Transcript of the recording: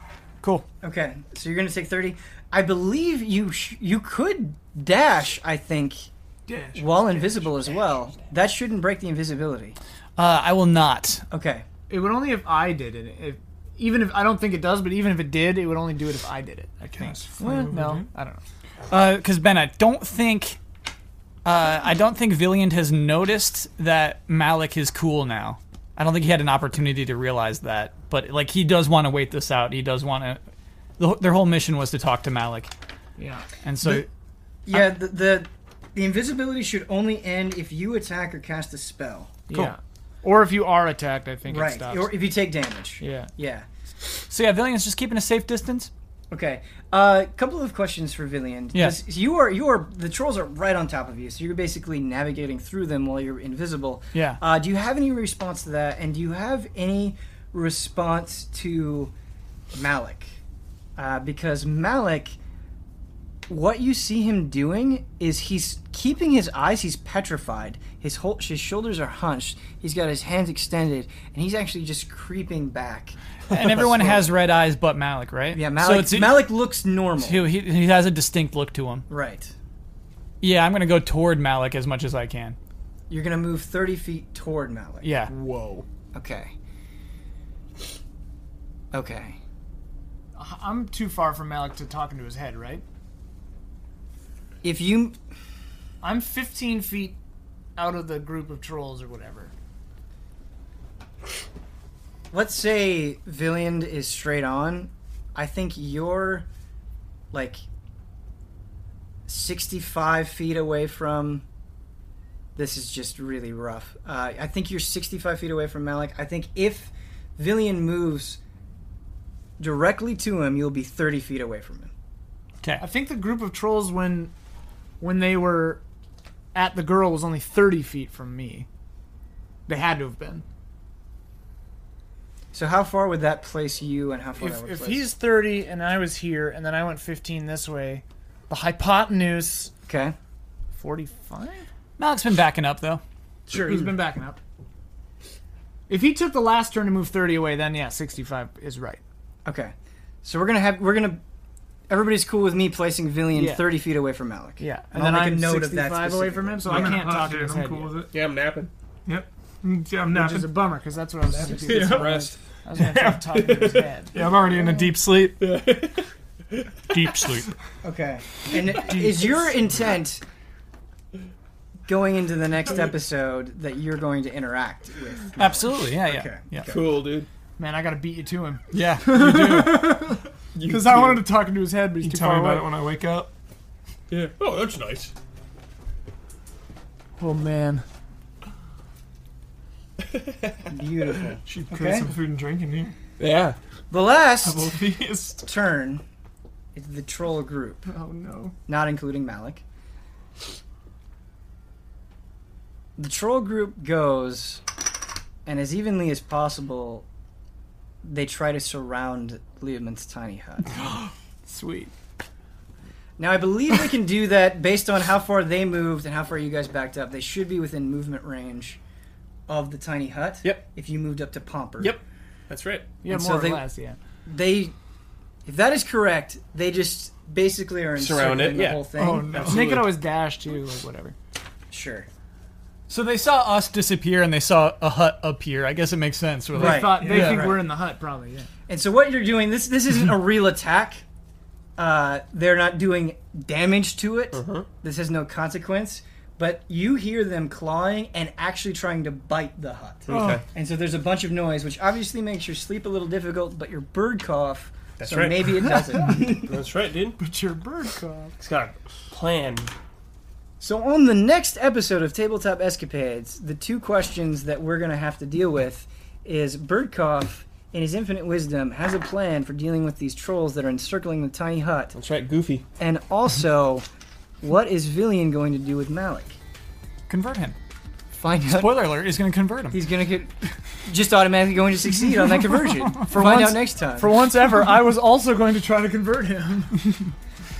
Cool. Okay, so you're gonna take thirty. I believe you sh- you could dash. I think Dash. while invisible as well. That shouldn't break the invisibility. Uh, I will not. Okay. It would only if I did it. If, even if I don't think it does, but even if it did, it would only do it if I did it. I think. Well, no, I don't know. because Uh, Ben, I don't think, uh, I don't think Villiant has noticed that Malik is cool now. I don't think he had an opportunity to realize that, but like he does want to wait this out. He does want to. The, their whole mission was to talk to Malik, Yeah. and so Yeah. The, the the invisibility should only end if you attack or cast a spell. Yeah. Or if you are attacked, I think it Right. stops. Or if you take damage. yeah. Yeah. so yeah, Villian's just keeping a safe distance. Okay. A uh, couple of questions for Villian. Yeah. Yes. You are you are the trolls are right on top of you, so you're basically navigating through them while you're invisible. Yeah. Uh, do you have any response to that? And do you have any response to Malik? Uh, because Malik, what you see him doing is he's keeping his eyes. He's petrified. His whole his shoulders are hunched. He's got his hands extended, and he's actually just creeping back. And everyone has red eyes, but Malik, right? Yeah, So Malik. it's, Malik looks normal. He, he, he has a distinct look to him. Right. Yeah, I'm gonna go toward Malik as much as I can. You're gonna move 30 feet toward Malik. Yeah. Whoa. Okay. Okay. I'm too far from Malik to talk into his head, right? If you I'm 15 feet out of the group of trolls or whatever. let's say Villiand is straight on. I think you're like 65 feet away from. This is just really rough. Uh, I think you're 65 feet away from Malik. I think if Villian moves directly to him, you'll be 30 feet away from him. I think the group of trolls when when they were at the girl was only thirty feet from me. They had to have been. So how far would that place you, and how far that If, would if place? he's thirty and I was here and then I went fifteen this way, the hypotenuse okay. forty five? Malik's been backing up though. Sure, Hmm. he's been backing up. If he took the last turn to move thirty away, then yeah, sixty five is right. Okay. So we're gonna have we're gonna. Everybody's cool with me placing Villian Yeah. 30 feet away from Malik. Yeah. I'll And then make a I'm note of that 65 away from him, so I I'm can't not talk in dude, his I'm head. cool yet. with it. Yeah, I'm napping. Yep. Yeah, I'm Which is a napping. bummer because that's what I was supposed to do. Yeah. Rest. I was going to try to talk in his head. Yeah, I'm already in a deep sleep. Deep sleep. Okay. And is your intent going into the next episode that you're going to interact with? Absolutely, yeah, yeah, Okay. yeah. Cool, dude. Man, I got to beat you to him. yeah. Because I wanted to talk into his head, but he's You too tell far me about away. it when I wake up. Yeah. Oh, that's nice. Oh man, Beautiful. She put Okay. some food and drink in here. Yeah. The last Feast. turn is the troll group, Oh no. not including Malik. The troll group goes, and as evenly as possible, they try to surround Liam's tiny hut. Sweet. Now I believe they can do that based on how far they moved and how far you guys backed up. They should be within movement range of the tiny hut. Yep. If you moved up to Pomper. Yep. That's right. yeah, more And so or they- less, yeah. They, if that is correct, they just basically are Surround it, encircling the yeah. whole thing. Oh no, and they could always dash too, like whatever. Sure. So they saw us disappear and they saw a hut appear. I guess it makes sense. We're They like, Right. thought they Yeah. think Right. we're in the hut, probably. Yeah. And so what you're doing this this isn't a real attack. Uh, they're not doing damage to it. Uh-huh. This has no consequence. But you hear them clawing and actually trying to bite the hut. Okay. Oh. And so there's a bunch of noise, which obviously makes your sleep a little difficult, but your bird cough. That's so right. maybe it doesn't. That's right, dude. But your bird cough. It's got a plan. so on the next episode of Tabletop Escapades, the two questions that we're going to have to deal with is bird cough in his infinite wisdom has a plan for dealing with these trolls that are encircling the tiny hut That's right, Goofy. and also what is Villian going to do with Malik convert him. find out Spoiler alert is going to convert him. he's going to get just automatically going to succeed on that conversion find once- out next time For once ever, I was also going to try to convert him.